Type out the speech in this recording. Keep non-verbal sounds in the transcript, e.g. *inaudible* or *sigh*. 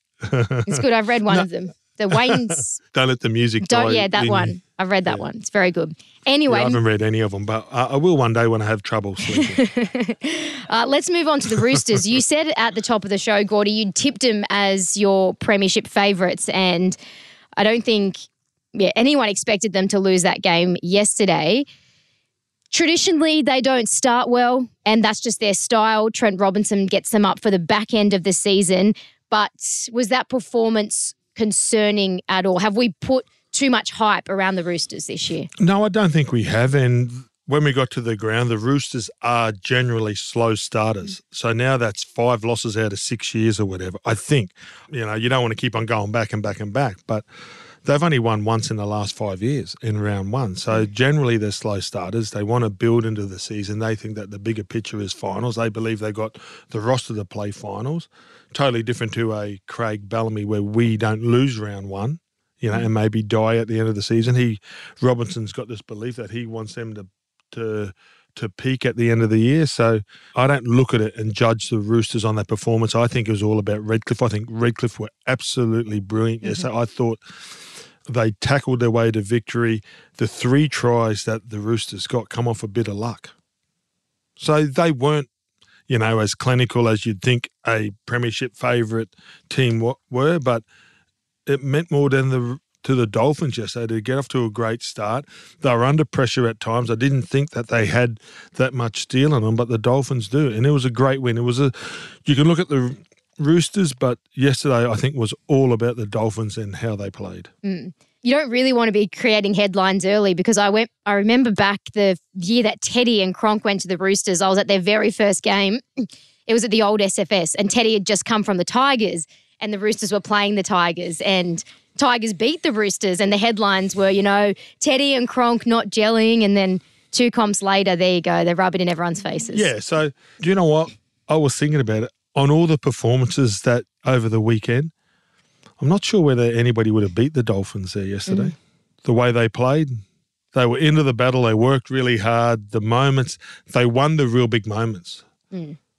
It's good. I've read one of them. The Wayne's *laughs* Don't let the music don't. die Yeah, that in one. I've read that one. It's very good. Yeah, Anyway, I haven't read any of them, but I, I will one day when I have trouble sleeping. *laughs* Uh, let's move on to the Roosters. you said at the top of the show, Gordy, you'd tipped them as your premiership favourites, and I don't think yeah anyone expected them to lose that game yesterday. Traditionally, they don't start well, and that's just their style. Trent Robinson gets them up for the back end of the season. But was that performance concerning at all? Have we put too much hype around the Roosters this year? No, I don't think we have. And when we got to the ground, the Roosters are generally slow starters. So now that's five losses out of six years or whatever. I think, you know, you don't want to keep on going back and back and back, but they've only won once in the last five years in round one. So generally they're slow starters. They want to build into the season. They think that the bigger picture is finals. They believe they've got the roster to play finals. Totally different to a Craig Bellamy where we don't lose round one you know, mm. and maybe die at the end of the season. He Robinson's got this belief that he wants them to to to peak at the end of the year. So I don't look at it and judge the Roosters on that performance. I think it was all about Redcliffe. I think Redcliffe were absolutely brilliant. Yes, mm-hmm. I thought they tackled their way to victory. The three tries that the Roosters got come off a bit of luck. So they weren't, you know, as clinical as you'd think a premiership favourite team were, but it meant more than the to the Dolphins yesterday to get off to a great start. They were under pressure at times. I didn't think that they had that much steel in them, but the Dolphins do, and it was a great win. It was a you can look at the Roosters, but yesterday I think was all about the Dolphins and how they played. Mm. you don't really want to be creating headlines early because I went I remember back the year that Teddy and Cronk went to the Roosters. I was at their very first game. *clears throat* It was at the old SFS and Teddy had just come from the Tigers and the Roosters were playing the Tigers and Tigers beat the Roosters, and the headlines were, you know, Teddy and Cronk not gelling, and then two comps later, there you go, they're rubbing in everyone's faces. Yeah. So, do you know what? I was thinking about it. On all the performances that over the weekend, I'm not sure whether anybody would have beat the Dolphins there yesterday. Mm. The way they played, they were into the battle. They worked really hard. The moments, they won the real big moments. Mm.